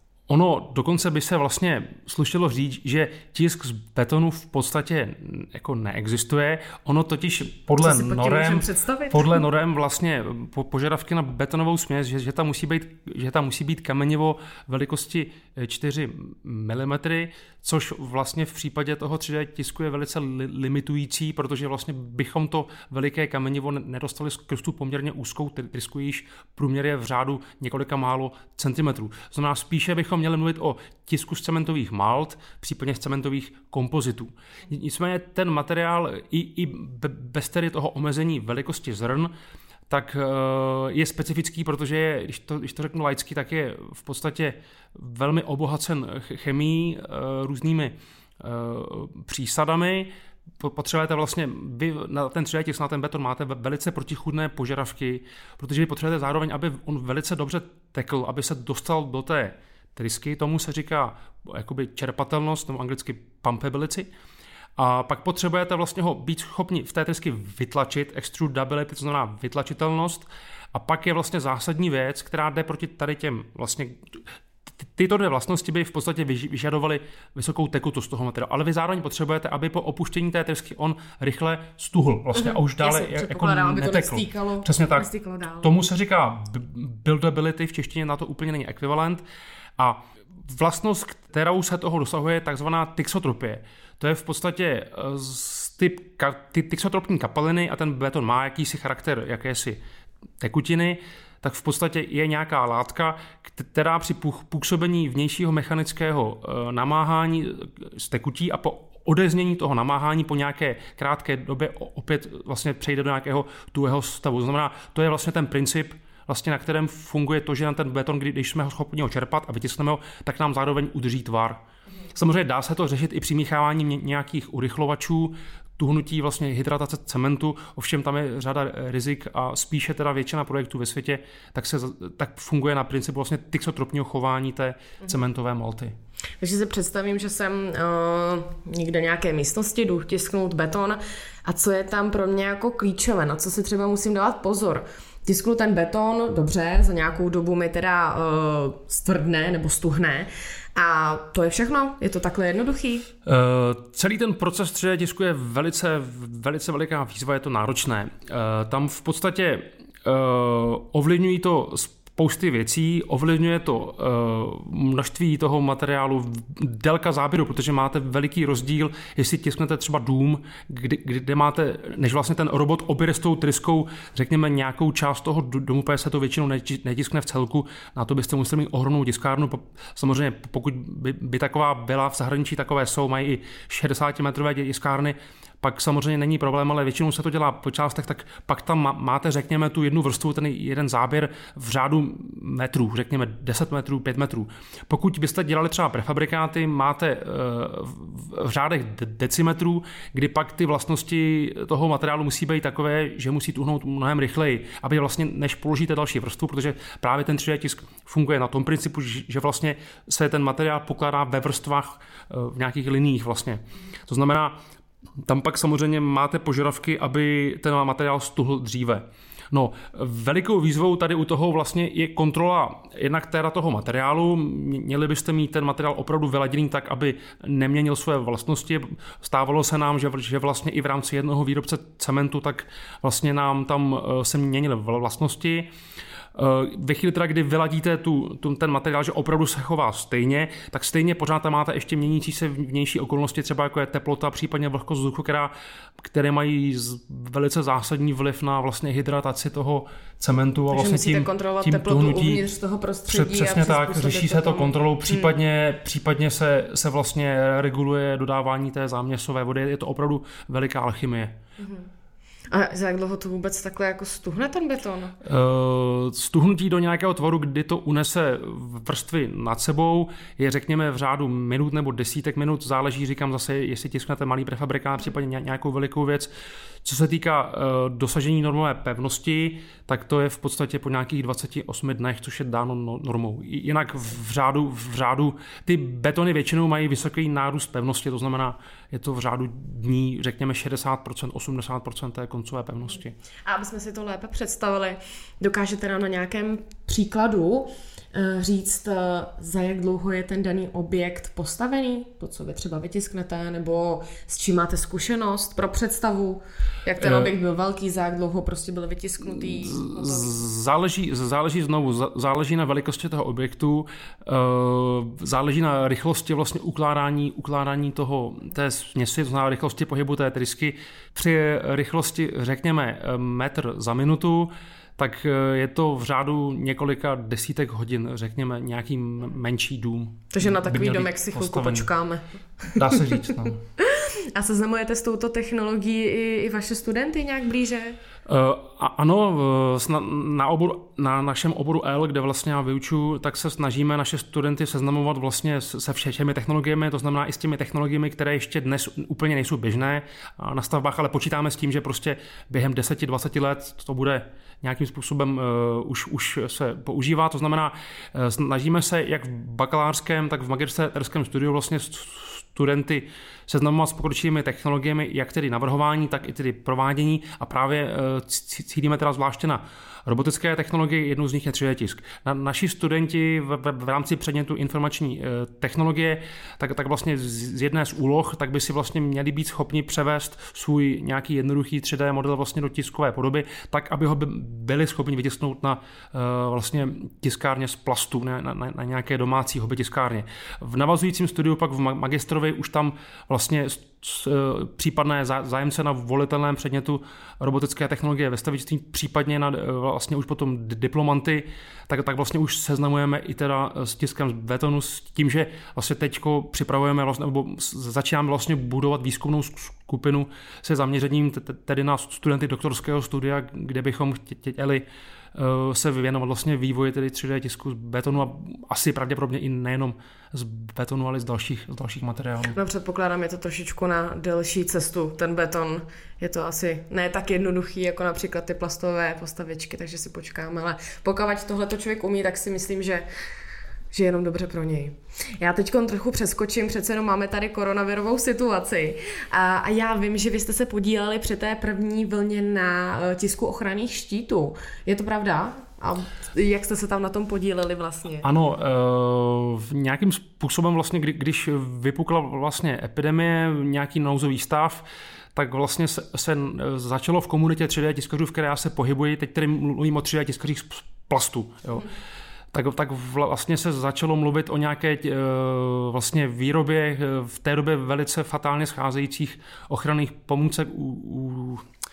Ono dokonce by se vlastně slušilo říct, že tisk z betonu v podstatě jako neexistuje. Ono totiž podle norem, podle norem vlastně po, požadavky na betonovou směs, že, že, tam musí být, že tam musí být kamenivo velikosti 4 mm, což vlastně v případě toho 3D tisku je velice li, limitující, protože vlastně bychom to veliké kamenivo nedostali skrz tu poměrně úzkou trysku, již průměr je v řádu několika málo centimetrů. Znamená, spíše bychom měli mluvit o tisku z cementových malt, případně z cementových kompozitů. Nicméně ten materiál i, i bez tedy toho omezení velikosti zrn, tak eh, je specifický, protože je, když to, když to řeknu laicky, tak je v podstatě velmi obohacen chemií, eh, různými eh, přísadami, potřebujete vlastně, vy na ten 3D tisk, na ten beton máte velice protichudné požadavky, protože vy potřebujete zároveň, aby on velice dobře tekl, aby se dostal do té trysky, tomu se říká jakoby čerpatelnost, nebo anglicky pumpability, a pak potřebujete vlastně ho být schopni v té trysky vytlačit, extrudability, to znamená vytlačitelnost, a pak je vlastně zásadní věc, která jde proti tady těm vlastně Tyto dvě vlastnosti by v podstatě vyžadovaly vysokou tekutost toho materiálu, ale vy zároveň potřebujete, aby po opuštění té trysky on rychle stuhl vlastně mm-hmm. a už dále Jasně, jako netekl. To Přesně tak. Dál. Tomu se říká buildability, v češtině na to úplně není ekvivalent. A vlastnost, kterou se toho dosahuje, je takzvaná tixotropie. To je v podstatě eh, typ ty tixotropní kapaliny a ten beton má jakýsi charakter jakési tekutiny, tak v podstatě je nějaká látka, která při působení vnějšího mechanického eh, namáhání z tekutí a po odeznění toho namáhání po nějaké krátké době opět vlastně přejde do nějakého tuhého stavu. Znamená, to je vlastně ten princip, vlastně na kterém funguje to, že na ten beton, když jsme ho schopni ho čerpat a vytiskneme ho, tak nám zároveň udrží tvar. Samozřejmě dá se to řešit i přimícháváním nějakých urychlovačů, tuhnutí vlastně hydratace cementu, ovšem tam je řada rizik a spíše teda většina projektů ve světě tak, se, tak funguje na principu vlastně tixotropního chování té mhm. cementové malty. Takže si představím, že jsem uh, někde nějaké místnosti, jdu tisknout beton a co je tam pro mě jako klíčové, na co si třeba musím dávat pozor. Tisknu ten beton, dobře, za nějakou dobu mi teda uh, stvrdne nebo stuhne, a to je všechno? Je to takhle jednoduchý? Uh, celý ten proces 3D tisku je velice, velice veliká výzva, je to náročné. Uh, tam v podstatě uh, ovlivňují to spousty věcí, ovlivňuje to uh, množství toho materiálu, délka záběru, protože máte veliký rozdíl, jestli tisknete třeba dům, kde, kde máte, než vlastně ten robot oběre s tou tryskou, řekněme nějakou část toho domu, protože se to většinou netiskne v celku, na to byste museli mít ohromnou tiskárnu. Samozřejmě pokud by, by taková byla v zahraničí, takové jsou, mají i 60 metrové tiskárny, pak samozřejmě není problém, ale většinou se to dělá po částech, tak pak tam máte, řekněme, tu jednu vrstvu, ten jeden záběr v řádu metrů, řekněme 10 metrů, 5 metrů. Pokud byste dělali třeba prefabrikáty, máte eh, v řádech decimetrů, kdy pak ty vlastnosti toho materiálu musí být takové, že musí tuhnout mnohem rychleji, aby vlastně než položíte další vrstvu, protože právě ten 3D tisk funguje na tom principu, že vlastně se ten materiál pokládá ve vrstvách eh, v nějakých liních vlastně. To znamená, tam pak samozřejmě máte požadavky, aby ten materiál stuhl dříve. No, velikou výzvou tady u toho vlastně je kontrola jednak teda toho materiálu. Měli byste mít ten materiál opravdu vyladěný tak, aby neměnil své vlastnosti. Stávalo se nám, že, že vlastně i v rámci jednoho výrobce cementu, tak vlastně nám tam eh, se měnily vlastnosti. Eh, ve chvíli teda, kdy vyladíte tu, tu, ten materiál, že opravdu se chová stejně, tak stejně pořád tam máte ještě měnící se vnější okolnosti, třeba jako je teplota, případně vlhkost vzduchu, která, které mají velice zásadní vliv na vlastně hydrataci toho cementu a vlastně tím, kontrolovat tím teplotu tuhnutí, uvnitř toho prostředí. Přesně tak, řeší se to kontrolou, hmm. případně, hmm. případně se, se vlastně reguluje dodávání té záměsové vody, je to opravdu veliká alchymie. Hmm. A za jak dlouho to vůbec takhle jako stuhne ten beton? Uh, stuhnutí do nějakého tvaru, kdy to unese vrstvy nad sebou, je řekněme v řádu minut nebo desítek minut, záleží, říkám zase, jestli tisknete malý prefabrikát, případně nějakou velikou věc. Co se týká uh, dosažení normové pevnosti, tak to je v podstatě po nějakých 28 dnech, což je dáno no, normou. Jinak v řádu, v řádu ty betony většinou mají vysoký nárůst pevnosti, to znamená, je to v řádu dní, řekněme 60%, 80% té koncové pevnosti. A aby jsme si to lépe představili, dokážete nám na nějakém příkladu Eh, říct, eh, za jak dlouho je ten daný objekt postavený, to, co vy třeba vytisknete, nebo s čím máte zkušenost pro představu, jak ten eh, objekt byl velký, za jak dlouho prostě byl vytisknutý? Záleží, záleží znovu, záleží na velikosti toho objektu, záleží na rychlosti vlastně ukládání, ukládání toho, té směsi, to znamená rychlosti pohybu té trysky. Při rychlosti, řekněme, metr za minutu, tak eh, je to v řádu několika desítek hodin, řekněme, nějaký menší dům. Takže na takový domek si chvilku počkáme. Dá se říct, no. A seznamujete s touto technologií i, i vaše studenty nějak blíže? Uh, ano, na, na, obor, na našem oboru L, kde vlastně já vyučuji, tak se snažíme naše studenty seznamovat vlastně se všemi technologiemi, to znamená i s těmi technologiemi, které ještě dnes úplně nejsou běžné na stavbách, ale počítáme s tím, že prostě během 10-20 let to bude nějakým způsobem uh, už, už se používá. To znamená, uh, snažíme se jak v bakalářském, tak v magisterském studiu vlastně studenty seznamovat s pokročilými technologiemi, jak tedy navrhování, tak i tedy provádění a právě uh, cílíme teda zvláště na robotické technologie, jednou z nich je 3D tisk. Na, naši studenti v, v, v rámci předmětu informační e, technologie, tak, tak vlastně z, z jedné z úloh, tak by si vlastně měli být schopni převést svůj nějaký jednoduchý 3D model vlastně do tiskové podoby, tak, aby ho by, byli schopni vytisknout na e, vlastně tiskárně z plastu, na, na, na nějaké domácí hobby tiskárně. V navazujícím studiu pak v magistrovi už tam vlastně Eh, případné zájemce na volitelném předmětu robotické technologie ve stavictví, případně na eh, vlastně už potom diplomanty, tak, tak vlastně už seznamujeme i teda s tiskem z betonu s tím, že vlastně teďko připravujeme vlastně, nebo začínáme vlastně budovat výzkumnou skupinu se zaměřením tedy na studenty doktorského studia, kde bychom chtěli se věnovat vlastně vývoji tedy 3D tisku z betonu a asi pravděpodobně i nejenom z betonu, ale z dalších, z dalších materiálů. No předpokládám, je to trošičku na delší cestu, ten beton. Je to asi ne tak jednoduchý, jako například ty plastové postavičky, takže si počkáme, ale pokud tohle to člověk umí, tak si myslím, že že je jenom dobře pro něj. Já teď trochu přeskočím, přece jenom máme tady koronavirovou situaci a, a já vím, že vy jste se podíleli při té první vlně na eh, tisku ochranných štítů. Je to pravda? A jak jste se tam na tom podíleli vlastně? Ano, eh, v nějakým způsobem vlastně, kdy, když vypukla vlastně epidemie, nějaký nouzový stav, tak vlastně se, se začalo v komunitě 3D tiskařů, v které já se pohybuji, teď tedy mluvím o 3D tiskařích z plastu. Jo. Hmm tak, tak vlastně se začalo mluvit o nějaké eh, vlastně výrobě eh, v té době velice fatálně scházejících ochranných pomůcek u, u